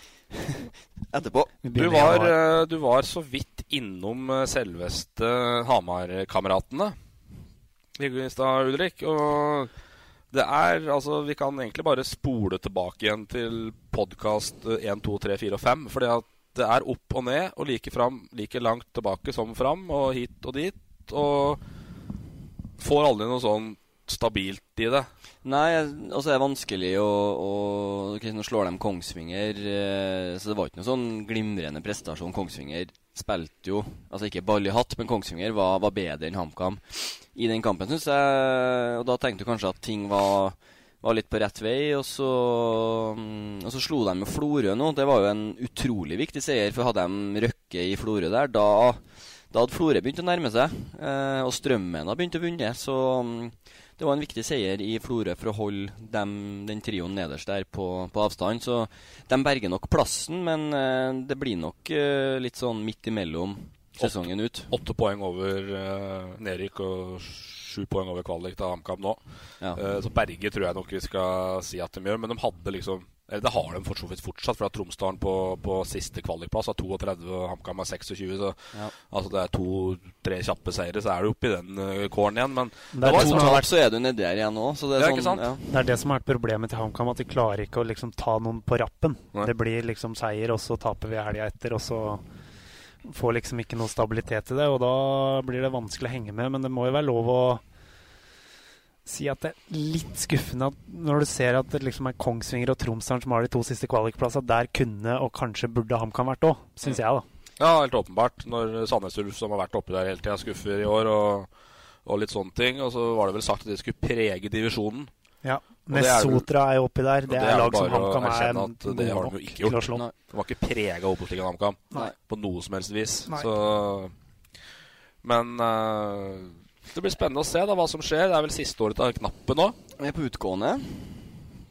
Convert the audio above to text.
etterpå. Du var, eh, du var så vidt innom eh, selveste Hamar-kameratene i stad, Ulrik. Og det er Altså, vi kan egentlig bare spole tilbake igjen til eh, podkast 1, 2, 3, 4 og 5. Fordi at det er opp og ned og like fram, like langt tilbake som fram, og hit og dit. Og får aldri noe sånn stabilt i det. Nei, altså det er vanskelig å, å ok, Nå slår de Kongsvinger, eh, så det var ikke noe sånn glimrende prestasjon. Kongsvinger spilte jo Altså ikke ball i hatt, men Kongsvinger var, var bedre enn HamKam i den kampen, syns jeg. Og da tenkte du kanskje at ting var, var litt på rett vei, og så, mm, og så slo de jo Florø nå. Det var jo en utrolig viktig seier, for hadde de Røkke i Florø der, da da hadde Florø begynt å nærme seg, eh, og Strømmen hadde begynt å vinne. Så mm, det var en viktig seier i Florø for å holde dem, den trioen nederst der på, på avstand. Så de berger nok plassen, men eh, det blir nok eh, litt sånn midt imellom sesongen ut. Åtte poeng over uh, nedrykk og sju poeng over kvalik til HamKam nå. Ja. Eh, så Berge tror jeg nok vi skal si at de gjør, men de hadde liksom eller Det har de for så vidt fortsatt, for at Tromsdalen på, på siste kvalikplass har 32 og HamKam har 26. Så Ja. altså det er to-tre kjappe seire, så er du oppe i den uh, kåren igjen. Men Men det det er var to liksom- som har Så er du nedi der igjen nå, så det er Ja, sånn ikke sant? Ja. Det er det som har vært problemet til HamKam, at de klarer ikke å liksom ta noen på rappen. Nei. Det blir liksom seier, og så taper vi helga etter, og så får liksom ikke noe stabilitet i det, og da blir det vanskelig å henge med. Men det må jo være lov å si at det er litt skuffende at når du ser at det liksom er Kongsvinger og Tromsdalen som har de to siste kvalikplassene, der kunne og kanskje burde HamKam vært òg, syns jeg, da. Ja, helt åpenbart. Når Sandnes Ulf, som har vært oppe der hele tida, skuffer i år og, og litt sånne ting. Og så var det vel sagt at de skulle prege divisjonen. Ja. Og det er vel- Nesotra er jo oppi der. og Det er lag vel som bare å HamKam er erkjenne at Det har de jo ikke til å gjort. slå. De var ikke prega av Obos-ligaen HamKam Nei. på noe som helst vis. Nei. Så, men eh, det blir spennende å se da, hva som skjer. Det er vel siste året til Knappen nå. Vi er på utgående.